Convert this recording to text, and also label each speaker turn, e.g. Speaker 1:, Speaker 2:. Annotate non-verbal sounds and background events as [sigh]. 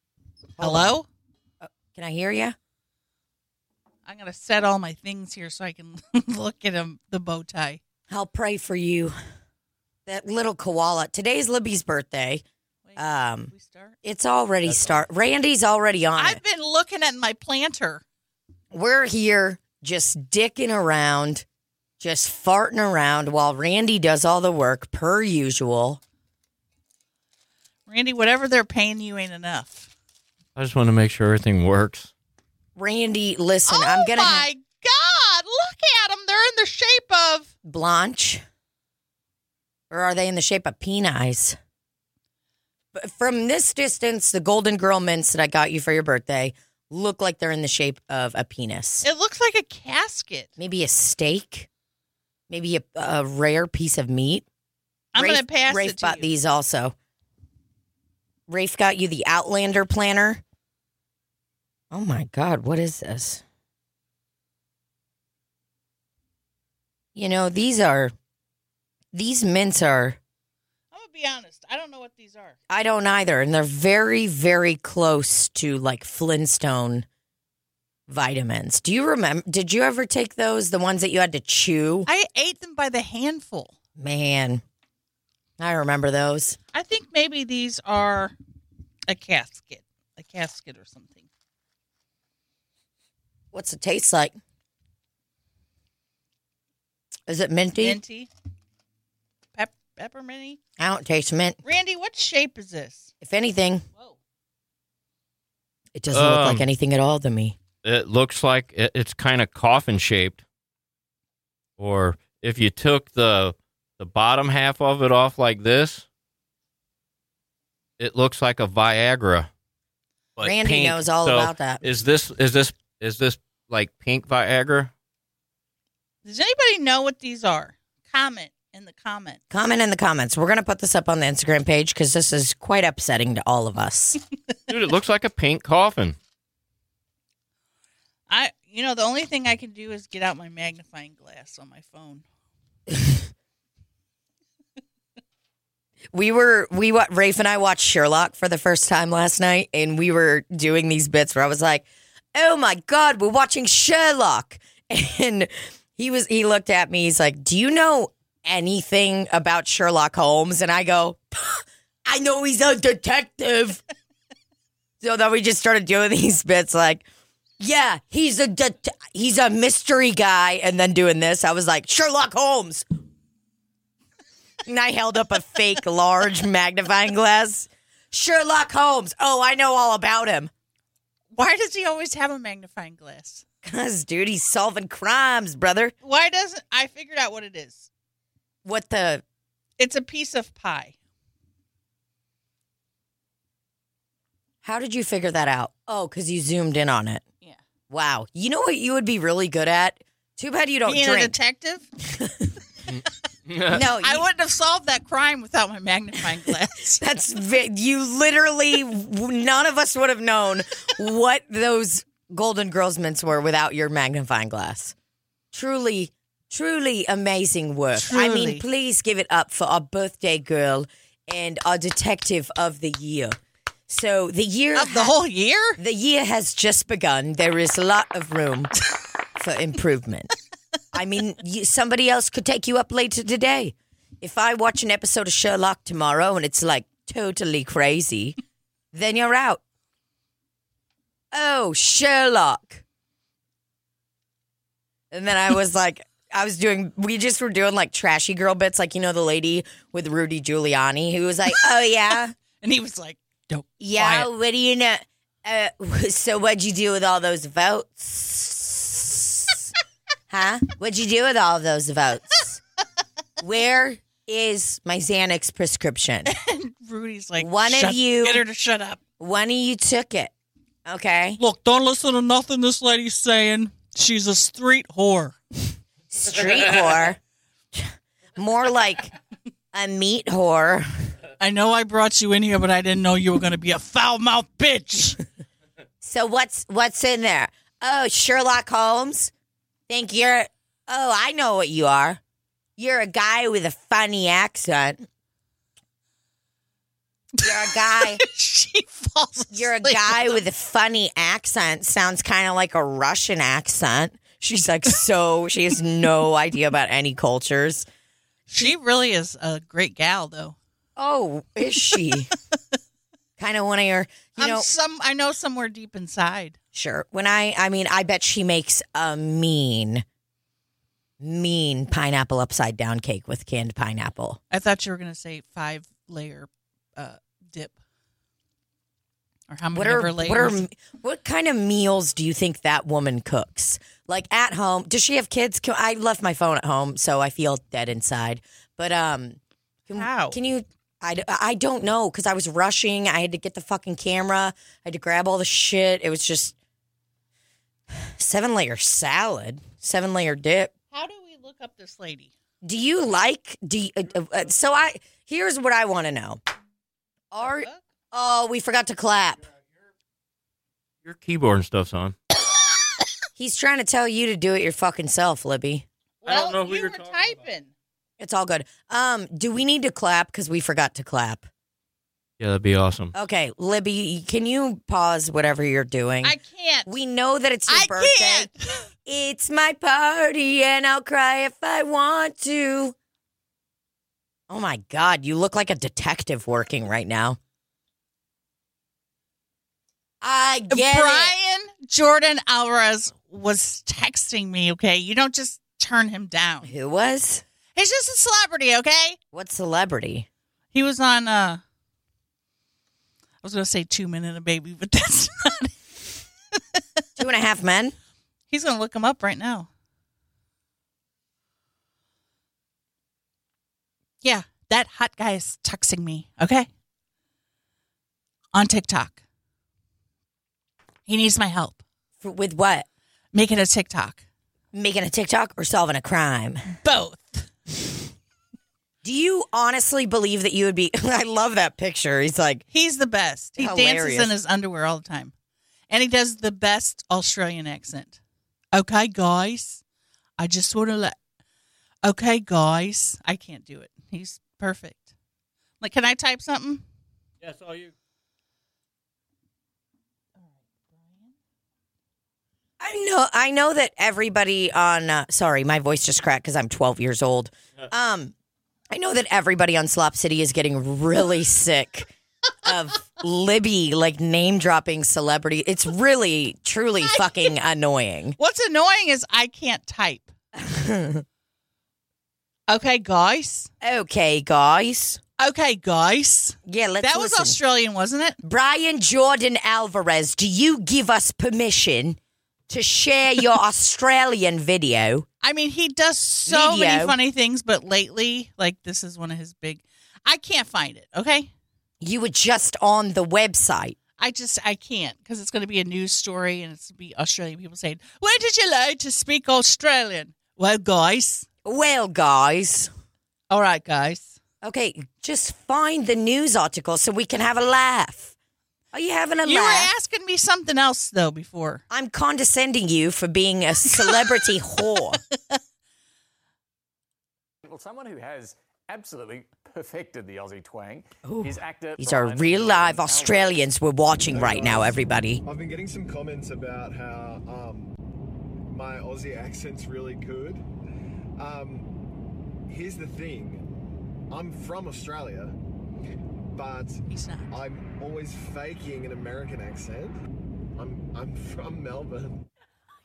Speaker 1: Hello?
Speaker 2: Can I hear you?
Speaker 3: I'm gonna set all my things here so I can [laughs] look at 'em- the bow tie.
Speaker 2: I'll pray for you. That little koala. Today's Libby's birthday.
Speaker 3: Wait,
Speaker 2: Um,
Speaker 3: should we start?
Speaker 2: It's already start. Randy's already on
Speaker 3: I've
Speaker 2: it.
Speaker 3: been looking at my planter.
Speaker 2: We're here just dicking around, just farting around while Randy does all the work per usual.
Speaker 3: Randy, whatever they're paying you ain't enough.
Speaker 4: I just want to make sure everything works.
Speaker 2: Randy, listen,
Speaker 3: oh
Speaker 2: I'm gonna
Speaker 3: my God! Look at them. They're in the shape of.
Speaker 2: Blanche, or are they in the shape of penis? But From this distance, the Golden Girl mints that I got you for your birthday look like they're in the shape of a penis.
Speaker 3: It looks like a casket.
Speaker 2: maybe a steak, maybe a, a rare piece of meat.
Speaker 3: I'm
Speaker 2: Rafe-
Speaker 3: gonna pass
Speaker 2: Rafe
Speaker 3: it to
Speaker 2: bought
Speaker 3: you.
Speaker 2: these also. Rafe got you the Outlander planner. Oh my God, what is this? You know, these are, these mints are,
Speaker 3: I'm gonna be honest. I don't know what these are.
Speaker 2: I don't either. And they're very, very close to like Flintstone vitamins. Do you remember? Did you ever take those, the ones that you had to chew?
Speaker 3: I ate them by the handful.
Speaker 2: Man, I remember those.
Speaker 3: I think maybe these are a casket, a casket or something.
Speaker 2: What's it taste like? Is it minty?
Speaker 3: Minty, pep- pepperminty.
Speaker 2: I don't taste mint.
Speaker 3: Randy, what shape is this?
Speaker 2: If anything,
Speaker 3: Whoa.
Speaker 2: it doesn't look like
Speaker 4: Um,
Speaker 2: anything at all to me.
Speaker 4: It looks like it, it's kind of coffin shaped. Or if you took the the bottom half of it off like this, it looks like a Viagra. but
Speaker 2: Randy
Speaker 4: pink.
Speaker 2: knows all
Speaker 4: So
Speaker 2: about that.
Speaker 4: Is this is this is this like pink Viagra?
Speaker 3: Does anybody know what these are? Comment in the comment.
Speaker 2: Comment in the comments. We're going to put this up on the Instagram page because this is quite upsetting to all of us.
Speaker 4: Dude, it looks like a pink coffin. [laughs]
Speaker 3: I, you know, the only thing I can do is get out my magnifying glass on my phone.
Speaker 2: we were, we, wa- Rafe and I watched Sherlock for the first time last night and we were doing these bits where I was like, oh my God, we're watching Sherlock. [laughs] And he was, he looked at me, he's like, do you know anything about Sherlock Holmes? And I go, I know he's a detective. [laughs] so then we just started doing [laughs] these bits like, yeah, he's a det- he's a mystery guy, and then doing this, I was like Sherlock Holmes, and I held up a fake large magnifying glass. Sherlock Holmes. Oh, I know all about him.
Speaker 3: Why does he always have a magnifying glass?
Speaker 2: Cause dude, he's solving crimes, brother.
Speaker 3: Why doesn't I figured out what it is?
Speaker 2: What the?
Speaker 3: It's a piece of pie.
Speaker 2: How did you figure that out? Oh, cause you zoomed in on it.
Speaker 3: Yeah.
Speaker 2: Wow. You know what you would be really good at? Too bad you don't
Speaker 3: Being a
Speaker 2: drink.
Speaker 3: detective,
Speaker 2: no,
Speaker 3: I
Speaker 2: you-
Speaker 3: wouldn't have solved that crime without my [laughs] magnifying glass.
Speaker 2: [laughs] That's vi- you. Literally, w- none of us would have known what those Golden Girls mints were without your magnifying glass. Truly, truly amazing work. I mean,
Speaker 3: Truly.
Speaker 2: please give it up for our birthday girl and our detective of the year. So the year
Speaker 3: of the whole year?
Speaker 2: the year has just begun. There is a lot of room for improvement. I mean, you, somebody else could take you up later today. If I watch an episode of Sherlock tomorrow and it's like totally crazy, then you're out. Oh, Sherlock. And then I was like, I was doing, we just were doing like trashy girl bits, like, you know, the lady with Rudy Giuliani who was like, oh, yeah.
Speaker 3: And he was like, "Don't."
Speaker 2: Yeah,
Speaker 3: quiet.
Speaker 2: what do you know? Uh, [laughs] so what'd you do with all those votes? huh? What'd you do with all those votes? Where is my Xanax prescription?
Speaker 3: And Rudy's like,
Speaker 2: One of
Speaker 3: "Shut-
Speaker 2: you-
Speaker 3: get her to shut up."
Speaker 2: One of you took it. Okay.
Speaker 3: Look, don't listen to nothing this lady's saying. She's a street whore.
Speaker 2: Street whore. More like a meat whore.
Speaker 3: I know I brought you in here, but I didn't know you were going to be a foul mouthed bitch.
Speaker 2: [laughs] So what's what's in there? Oh, Sherlock Holmes. Think you're? Oh, I know what you are. You're a guy with a funny accent. You're a guy.
Speaker 3: she falls. Asleep.
Speaker 2: You're a guy with a funny accent. Sounds kind of like a Russian accent. She's like so. She has no idea about any cultures.
Speaker 3: She really is a great gal, though.
Speaker 2: Oh, is she? kind of one of your, you
Speaker 3: I'm
Speaker 2: know,
Speaker 3: some. I know somewhere deep inside.
Speaker 2: sure. When I, I mean, I bet she makes a mean, mean pineapple upside down cake with canned pineapple.
Speaker 3: I thought you were going to say five layer uh, dip, or how many
Speaker 2: What are,
Speaker 3: layers?
Speaker 2: what are, what kind of meals do you think that woman cooks? Like at home, does she have kids? Can, I left my phone at home, so I feel dead inside. But, um, can,
Speaker 3: How?
Speaker 2: can you, I, d- I don't know because I was rushing. I had to get the fucking camera. I had to grab all the shit. It was just seven layer salad, seven layer dip.
Speaker 3: how do we look up this lady?
Speaker 2: Do you like? Do you, uh, uh, uh, so? I here's what I want to know. Are
Speaker 3: Look.
Speaker 2: oh we forgot to clap.
Speaker 4: Your keyboard and stuff's on.
Speaker 2: He's trying to tell you to do it your fucking self, Libby.
Speaker 4: I don't know who
Speaker 3: you
Speaker 4: you're
Speaker 3: were
Speaker 4: talking about.
Speaker 3: typing.
Speaker 2: It's all good. Um, do we need to clap because we forgot to clap?
Speaker 4: Yeah, that'd be awesome.
Speaker 2: Okay, Libby, can you pause whatever you're doing?
Speaker 3: I can't.
Speaker 2: we know that it's your
Speaker 3: I
Speaker 2: birthday.
Speaker 3: can't.
Speaker 2: It's my party and I'll cry if I want to. Oh my God, you look like a detective working right now. I [laughs] get it.
Speaker 3: Uh, Brian Jordan Alvarez was texting me. Okay, you don't just turn him down.
Speaker 2: Who was?
Speaker 3: He's just a celebrity. Okay,
Speaker 2: What celebrity?
Speaker 3: he was on. uh I was going to say two men and a baby, but [laughs] that's not.
Speaker 2: Two and a half men?
Speaker 3: He's going to look him up right now. Yeah, that hot guy is texting me. Okay, on TikTok. He needs my help.
Speaker 2: For, with what?
Speaker 3: Make it a TikTok.
Speaker 2: Making a TikTok or solving a crime?
Speaker 3: Both.
Speaker 2: Do you honestly believe that you would be? [laughs] I love that picture. He's like,
Speaker 3: He's the best. He dances
Speaker 2: Hilarious.
Speaker 3: in his underwear all the time. And he does the best Australian accent. Okay, guys. I just want to let. Okay, guys. I can't do it. He's perfect. Like, can I type something?
Speaker 4: Yes, all you.
Speaker 2: I know, I know that everybody on. Uh, sorry, my voice just cracked because I'm 12 years old. Um, I know that everybody on Slop City is getting really sick of Libby like name dropping celebrity. It's really, truly fucking
Speaker 3: [laughs]
Speaker 2: annoying.
Speaker 3: What's annoying is I can't type. Okay, guys.
Speaker 2: okay, guys.
Speaker 3: Okay, guys.
Speaker 2: Yeah, let's.
Speaker 3: That was
Speaker 2: listen.
Speaker 3: Australian, wasn't it?
Speaker 2: Brian Jordan Alvarez. Do you give us permission to share
Speaker 3: [laughs]
Speaker 2: your Australian video?
Speaker 3: I mean, he does so many
Speaker 2: Video.
Speaker 3: funny things, but lately, like, this is one of his big. I can't find it. Okay.
Speaker 2: You were just on the website.
Speaker 3: I just I can't because it's going to be a news story and it's going to be Australian people saying, "When did you learn to speak Australian?" Well, guys,
Speaker 2: Well, guys.
Speaker 3: all right, guys.
Speaker 2: Okay, just find the news article so we can have a laugh. Are you having a
Speaker 3: You were
Speaker 2: laugh?
Speaker 3: asking me something else though before.
Speaker 2: I'm condescending you for being a
Speaker 3: [laughs]
Speaker 2: celebrity whore.
Speaker 1: Well, someone who has absolutely perfected the Aussie twang
Speaker 2: Ooh,
Speaker 1: is actor.
Speaker 2: These are
Speaker 1: Brian
Speaker 2: real live
Speaker 1: Jordan Alvarez.
Speaker 2: Australians we're watching right now,
Speaker 3: [laughs]
Speaker 2: everybody.
Speaker 5: I've been getting some comments about how um, my Aussie accent's really good. Um, here's the thing I'm from Australia, but
Speaker 3: He's not.
Speaker 5: I'm always faking an American accent. I'm, I'm from Melbourne.